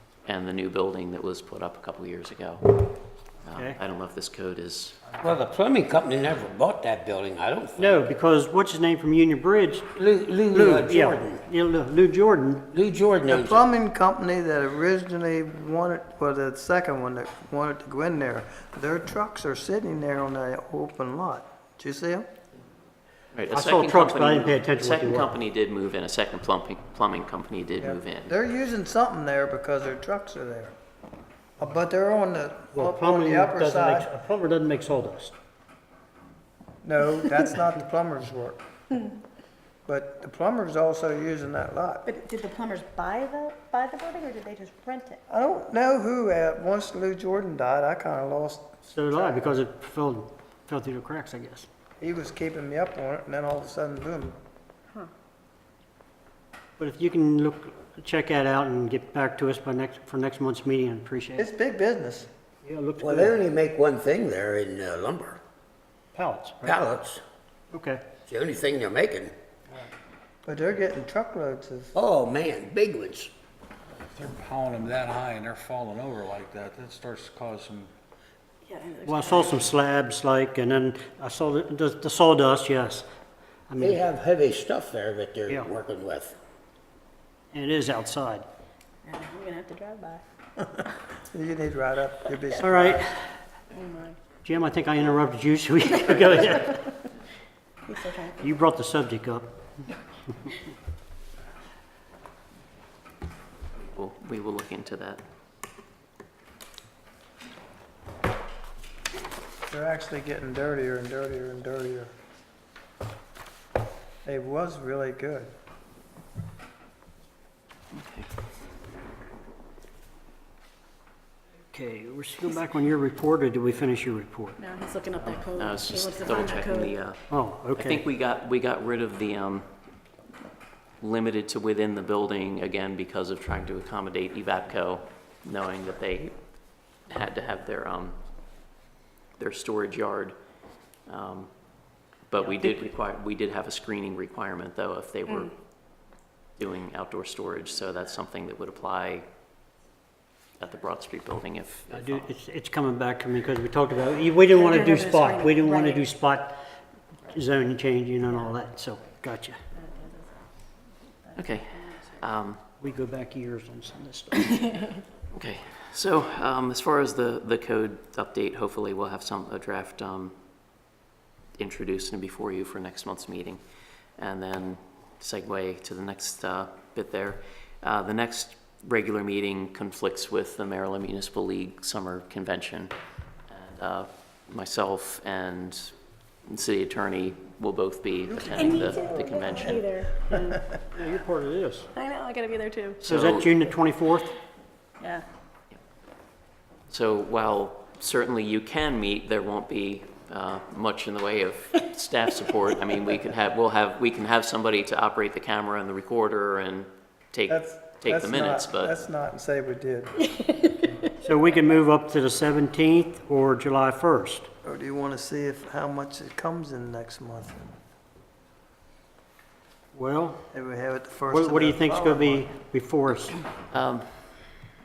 and the new building that was put up a couple years ago. Um, Okay. I don't know if this code is, Well, the plumbing company never bought that building, I don't think. No, because what's his name from Union Bridge? Lou, Lou Lou, uh, yeah, Jordan. yeah, Lou Lou Jordan. Lou Jordan The owns it. plumbing company that originally wanted, well, the second one that wanted to go in there, their trucks are sitting there on the open lot. Did you see them? right, I a saw second trucks, but company- I didn't pay attention a what they Second were. company did move in, a second plumbing, plumbing company did move in. They're using something there because their trucks are there. Uh, But they're on the, Well, up on plumbing the upper doesn't make, side. a plumber doesn't make sawdust. No, that's not the plumber's work. Hmm. But the plumber's also using that lot. But did the plumbers buy the, buy the building, or did they just rent it? I don't know who, uh, once Lou Jordan died, I kinda lost, So did I, because it fell, fell through the cracks, I guess. he was keeping me up on it, and then all of a sudden, boom. But if you can look, check that out and get back to us by next, for next month's meeting, I'd appreciate It's it. big business. Yeah, it looks Well, they good. only make one thing there in uh, lumber, Pallets, right? pallets. Okay. It's the only thing they're making. But they're getting truckloads of Oh, man, big ones. They're pounding them that high and they're falling over like that, that starts to cause some, Yeah, Well, I saw some slabs, like, and then I saw the, the the sawdust, yes. I They mean, have heavy stuff there that they're Yeah. working with. and it is outside. I'm gonna have to drive by. You need to write up your business. All right. Oh Jim, I think I interrupted you, so we can go ahead. He's so trying. You brought the subject up. We'll- We will look into that. They're actually getting dirtier and dirtier and dirtier. It was really good. Okay, we're still back on your report, or did we finish your report? No, he's looking up that code. I was He just wants to double find that checking code. the, uh, Oh, I okay. think we got, we got rid of the, um, limited to within the building, again, because of trying to accommodate EVAPCO, knowing that they had to have their, um, their storage yard. Um, But we did require, we did have a screening requirement, though, if they Mm. were doing outdoor storage, so that's something that would apply at the Broad Street building if. I if, do, um, it's, it's coming back to me because we talked about, we didn't want to do spot, we didn't want to do spot zone changing and all that, so, gotcha. Okay. Um, We go back years on some of this stuff. Okay, so um, as far as the, the code update, hopefully we'll have some, a draft um, introduced and before you for next month's meeting. And then segue to the next uh, bit there. Uh, The next regular meeting conflicts with the Maryland Municipal League Summer Convention. And uh, Myself and the city attorney will both be attending uh, the the convention. there. Yeah, you're part of this. I know, I gotta be there too. So is that June the 24th? Yeah. So while certainly you can meet, there won't be uh, much in the way of staff support. I mean, we could have, we'll have, we can have somebody to operate the camera and the recorder and take, That's, take that's the not- minutes, but That's not, say we did. So we can move up to the 17th or July 1st? Or do you want to see if, how much it comes in next month? Well, If we have it the first what of what do the you think's going to following be before us? um,